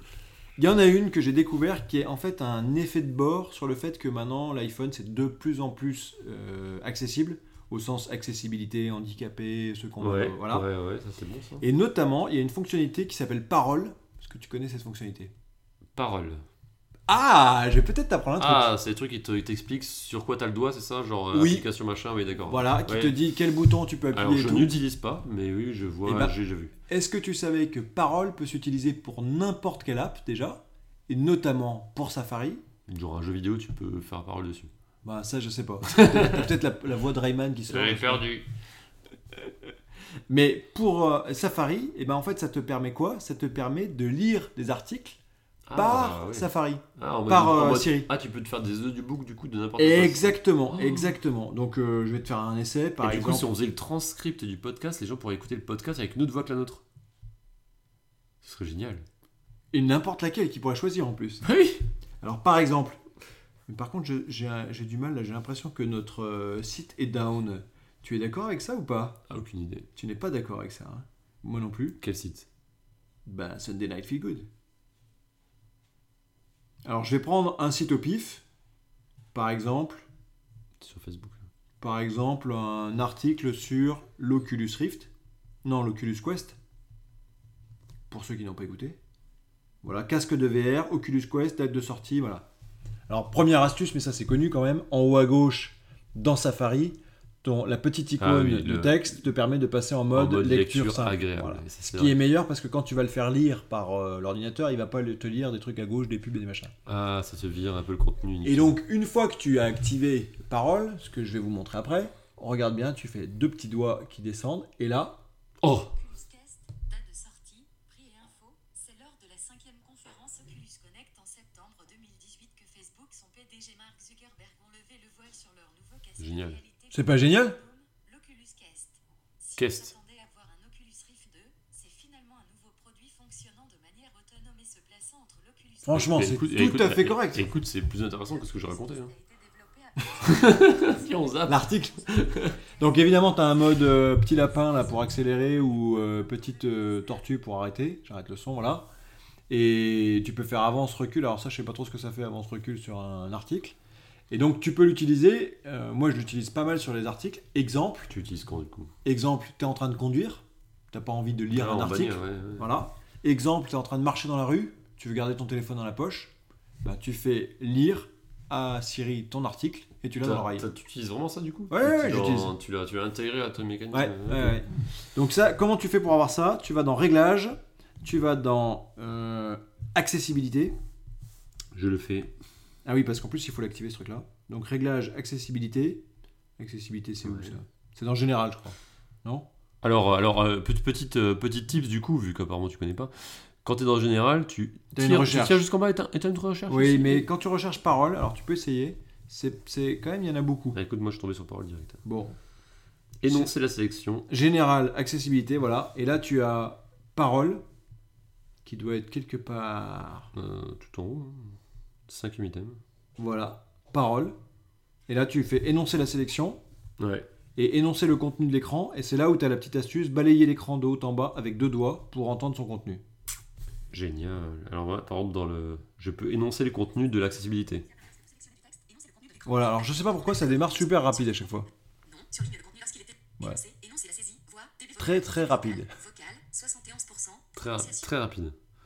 Il y en a une que j'ai découvert qui est en fait un effet de bord sur le fait que maintenant l'iPhone c'est de plus en plus euh, accessible au sens accessibilité, handicapé, ceux qu'on euh, Ouais, voilà. ouais, ouais, ça c'est bon ça. Et notamment, il y a une fonctionnalité qui s'appelle parole. Est-ce que tu connais cette fonctionnalité Parole. Ah, je vais peut-être t'apprendre un truc. Ah, c'est le truc qui te- il t'explique sur quoi t'as le doigt, c'est ça Genre euh, Oui. application machin, oui, d'accord. Voilà, qui Ouais. te dit quel bouton tu peux appuyer Alors et je tout. n'utilise pas, mais oui, je vois, Eh ben- j'ai j'ai vu. Est-ce que tu savais que parole peut s'utiliser pour n'importe quelle app déjà et notamment pour Safari Genre un jeu vidéo, tu peux faire parole dessus. Bah ça je sais pas. T'as peut-être la, la voix de Rayman qui sort. je sais pas. perdu. Mais pour euh, Safari, eh ben en fait, ça te permet quoi Ça te permet de lire des articles Ah, par oui. Safari. Ah, en mode- par, en euh, mode- Siri. Ah, tu peux te faire des œufs du bouc du coup de n'importe quoi. Exactement, Oh. exactement. Donc euh, je vais te faire un essai Et par du coup, si exemple. on faisait le transcript du podcast, les gens pourraient écouter le podcast avec une autre voix que la nôtre. Ce serait génial. Et n'importe laquelle qui pourrait choisir en plus. Oui Alors par exemple, mais par contre je- j'ai un- j'ai du mal là, j'ai l'impression que notre euh, site est down. Tu es d'accord avec ça ou pas Ah, aucune idée. Tu n'es pas d'accord avec ça. hein Moi non plus. Quel site Ben Sunday Night Feel Good. Alors je vais prendre un site au pif. Par exemple, Sur Facebook. par exemple un article sur l'Oculus Rift. Non, l'Oculus Quest. Pour ceux qui n'ont pas écouté. Voilà, casque de VR, Oculus Quest, date de sortie, voilà. Alors, première astuce, mais ça c'est connu quand même, en haut à gauche, dans Safari, ton, la petite icône Ah oui, de le- texte te permet de passer en mode, en mode lecture, lecture, simple. agréable. Voilà. Et ça, Ce c'est qui vrai. est meilleur parce que quand tu vas le faire lire par euh, l'ordinateur, il va pas le- te lire des trucs à gauche, des pubs et des machins. Ah, ça se vire un peu le contenu. Et donc, une fois que tu as activé parole, ce que je vais vous montrer après, regarde bien, tu fais deux petits doigts qui descendent, et là, Oh Oculus Cast, date de sortie, prix et info, c'est lors de la cinquième conférence Oculus Connect en septembre 2018 que Facebook, son PDG Mark Zuckerberg ont levé le voile sur leur nouveau casque Génial. de réalité. C'est pas génial L'Oculus Cast. Si Cast. vous attendez à voir un Oculus Rift 2, c'est finalement un nouveau produit fonctionnant de manière autonome et se plaçant entre l'Oculus franchement, Bah, c'est écoute- tout écoute, à fait bah, correct. Écoute, c'est plus intéressant que ce que je racontais. hein. Si on zappe. L'article. Donc, évidemment, tu as un mode euh, petit lapin là pour accélérer ou euh, petite euh, tortue pour arrêter. J'arrête le son, voilà. Et tu peux faire avance-recul. Alors, ça, je sais pas trop ce que ça fait avance-recul sur un article. Et donc, tu peux l'utiliser. Euh, moi, je l'utilise pas mal sur les articles. Exemple, Tu utilises quand du coup exemple, tu es en train de conduire. T'as pas envie de lire Ah, un en article. bagnole, ouais, ouais. Voilà. Exemple, tu es en train de marcher dans la rue, tu veux garder ton téléphone dans la poche, bah, tu fais lire à Siri ton article et tu l'as dans T'as- l'oreille. t'as- Tu utilises vraiment ça du coup Ouais, ouais, Tu l'as- j'utilise. Tu l'as tu l'as intégré à ton mécanisme Ouais, euh, ouais, ouais. Donc ça, comment tu fais pour avoir ça Tu vas dans Réglages, tu vas dans euh, Accessibilité. Je le fais. Ah oui, parce qu'en plus, il faut l'activer ce truc-là. Donc Réglages, Accessibilité. Accessibilité, c'est où Ouais. ça C'est dans Général, je crois. Non Alors, alors euh, petite, petite, euh, petite tips du coup, vu qu'apparemment tu connais pas. Quand t'es dans le général, tu T'as une tires, tu recherche. tires jusqu'en bas et t'as et t'as une recherche. Oui, aussi. mais quand tu recherches parole, alors tu peux essayer. C'est c'est- quand même, il y en a beaucoup. Ah, écoute, moi je suis tombé sur parole directe. Bon, Énoncer la sélection. Général, accessibilité, voilà. Et là, tu as parole, qui doit être quelque part. euh, tout en haut. hein. Cinquième item. Voilà, parole. Et là, tu fais énoncer la sélection Ouais. et énoncer le contenu de l'écran. Et c'est là où tu as la petite astuce, balayer l'écran de haut en bas avec deux doigts pour entendre son contenu. Génial. Alors, moi, par exemple, dans le. Je peux énoncer les contenus de l'accessibilité. Voilà, alors je sais pas pourquoi ça démarre super rapide à chaque fois. Non, surligne le contenu lorsqu'il était Ouais. énoncé, énonce la saisie, voix, début Très, vocal, très rapide. Vocal, 71%. Très, ra- prononciation. très rapide.